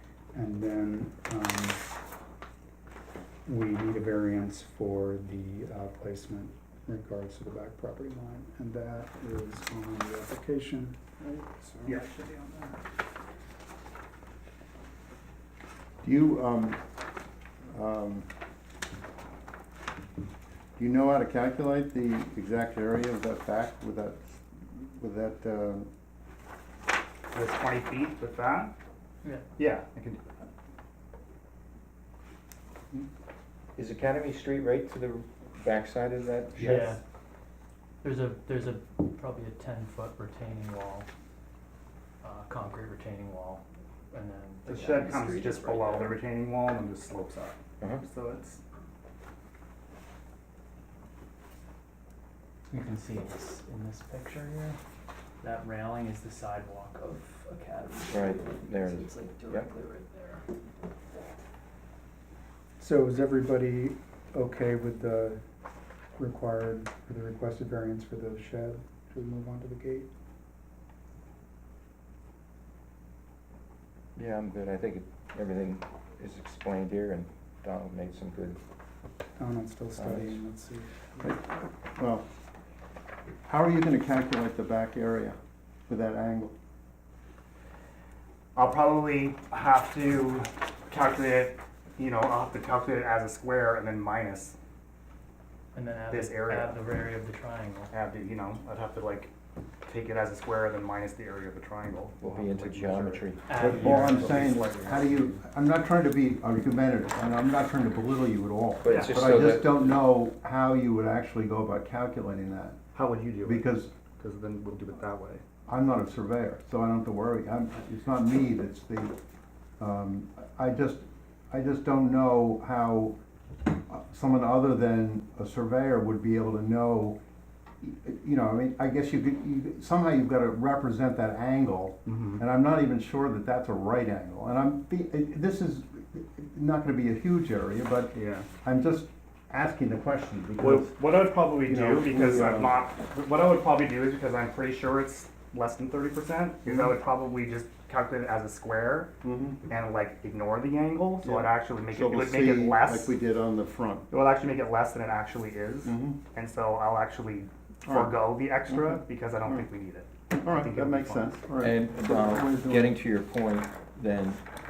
And then, um, we need a variance for the uh, placement in regards to the back property line, and that is on the application, right? So it Yeah. should be on there. Do you, um, um, do you know how to calculate the exact area of that back with that, with that, um, That's twenty feet with that? Yeah. Yeah, I can do that. Is Academy Street right to the backside of that? shed? Yeah. There's a, there's a, probably a ten foot retaining wall, uh, concrete retaining wall, and then. The shed Academy comes Street just is right below the there. retaining wall and just slopes up, Uh-huh. so it's, You can see in this, in this picture here, that railing is the sidewalk of Academy. Right, there it So is. it's like directly right there. So is everybody okay with the required, or the requested variance for the shed? Should we move on to the gate? Yeah, I'm good. I think it- everything is explained here and Donald made some good, Donald's still studying, let's see. well, how are you gonna calculate the back area with that angle? I'll probably have to calculate, it, you know, I'll have to calculate it as a square and then minus, And then add, This the- area. add the area of the triangle. have to, you know, I'd have to like take it as a square and then minus the area of the triangle. will I'll be have to, into like, measure it. geometry. Add All the- Yeah, it'll I'm be saying, slightly how do you, I'm not trying to be argumentative, and I'm not trying to belittle you at all, But it's but just I so just that, don't know how you would actually go about calculating that, How would you do it? because Because then we'll do it that way. I'm not a surveyor, so I don't have to worry. I'm, it's not me that's the, um, I just, I just don't know how uh, someone other than a surveyor would be able to know, y- you know, I mean, I guess you could, you, somehow you've gotta represent that angle, Mm-hmm. and I'm not even sure that that's a right angle. And I'm, be- it- this is not gonna be a huge area, but Yeah. I'm just asking the question What, because, what I would probably You do, know, because we, I'm um, not, what I would probably do is because I'm pretty sure it's less than 30%, percent is I would probably just calculate it as a square and like ignore the angle. mm-hmm. So I'd Yeah. actually make it, it would make it less. did on the front. it will actually make it less than it actually is. And so I'll actually All right. forego the extra Okay. because I don't All think we need it. All I right, think that it'll be makes fine. sense, all right. and So what we're uh, doing- getting to your point, then,